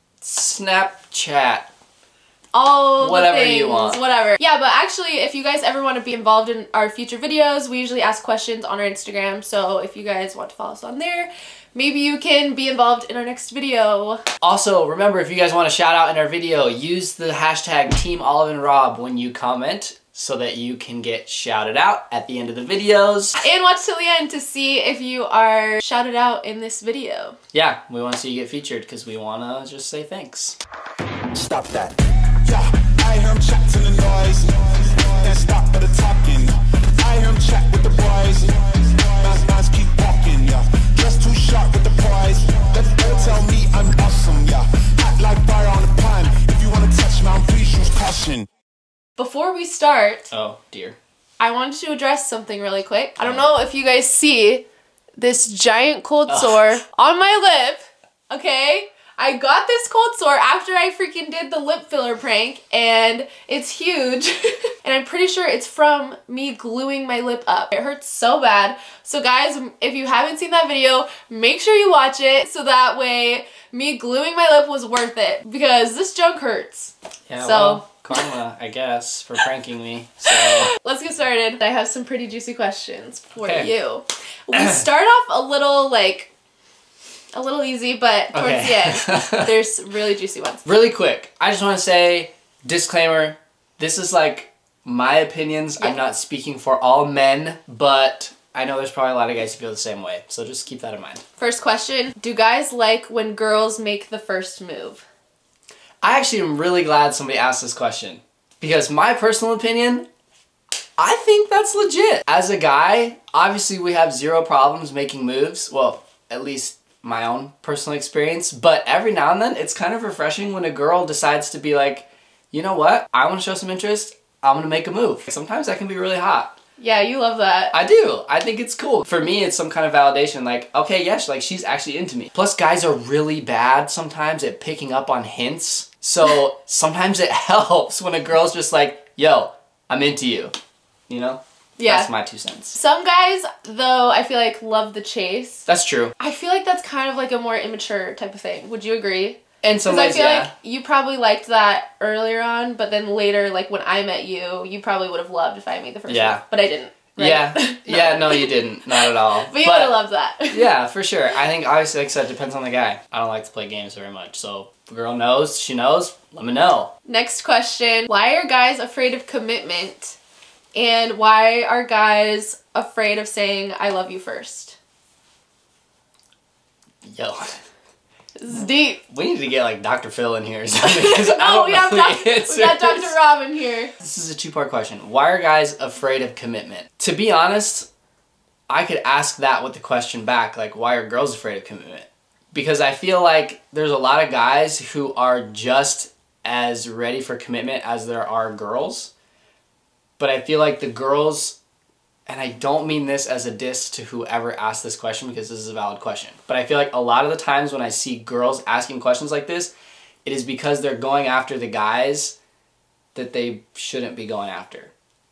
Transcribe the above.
Snapchat, all whatever things, you want. Whatever. Yeah, but actually, if you guys ever want to be involved in our future videos, we usually ask questions on our Instagram. So if you guys want to follow us on there, maybe you can be involved in our next video. Also, remember, if you guys want a shout out in our video, use the hashtag Team Olive and Rob when you comment so that you can get shouted out at the end of the videos. And watch till the end to see if you are shouted out in this video. Yeah, we want to see you get featured because we want to just say thanks. Stop that. Yeah, I hear him chat to the noise. Then stop for the talking. I hear him chat with the boys. Nice, nice, keep walking, yeah. Just too sharp with the prize. Let them tell me I'm awesome, yeah. Act like fire on the pan. If you wanna touch me, please use caution. Before we start, Oh, dear. I wanted to address something really quick. I don't oh. know if you guys see this giant cold sore on my lip, okay? I got this cold sore after I freaking did the lip filler prank and it's huge and I'm pretty sure it's from me gluing my lip up. It hurts so bad. So guys, if you haven't seen that video, make sure you watch it so that way me gluing my lip was worth it because this junk hurts. Yeah, So- well, karma, I guess, for pranking me. So, Let's get started. I have some pretty juicy questions for Okay. you. We start off a little like a little easy, but towards Okay. the end, there's really juicy ones. really quick, I just want to say disclaimer this is like my opinions. Yeah. I'm not speaking for all men, but I know there's probably a lot of guys who feel the same way. So just keep that in mind. First question Do guys like when girls make the first move? I actually am really glad somebody asked this question because my personal opinion, I think that's legit. As a guy, obviously we have zero problems making moves. Well, at least my own personal experience, but every now and then it's kind of refreshing when a girl decides to be like, you know what? I want to show some interest. I'm going to make a move. Sometimes that can be really hot. Yeah, you love that. I do. I think it's cool. For me, it's some kind of validation. Like, okay, yes, like she's actually into me. Plus, guys are really bad sometimes at picking up on hints. So sometimes it helps when a girl's just like, yo, I'm into you. You know? Yeah. That's my two cents. Some guys, though, I feel like love the chase. That's true. I feel like that's kind of like a more immature type of thing. Would you agree? In some Because I feel yeah. like you probably liked that earlier on, but then later, like when I met you, you probably would have loved if I made the first Yeah. one. But I didn't. right? Yeah. No. Yeah, no, you didn't. Not at all. But you would have loved that. yeah, for sure. I think obviously, like I said, depends on the guy. I don't like to play games very much. So if a girl knows, she knows, let me know. Next question. Why are guys afraid of commitment? And why are guys afraid of saying, I love you first? Yo. This is deep. We need to get like Dr. Phil in here or something. Oh, don't we have, doc- we got Dr. Robin here. This is a two part question. Why are guys afraid of commitment? To be honest, I could ask that with the question back like, why are girls afraid of commitment? Because I feel like there's a lot of guys who are just as ready for commitment as there are girls. But I feel like the girls, and I don't mean this as a diss to whoever asked this question because this is a valid question, but I feel like a lot of the times when I see girls asking questions like this, it is because they're going after the guys that they shouldn't be going after.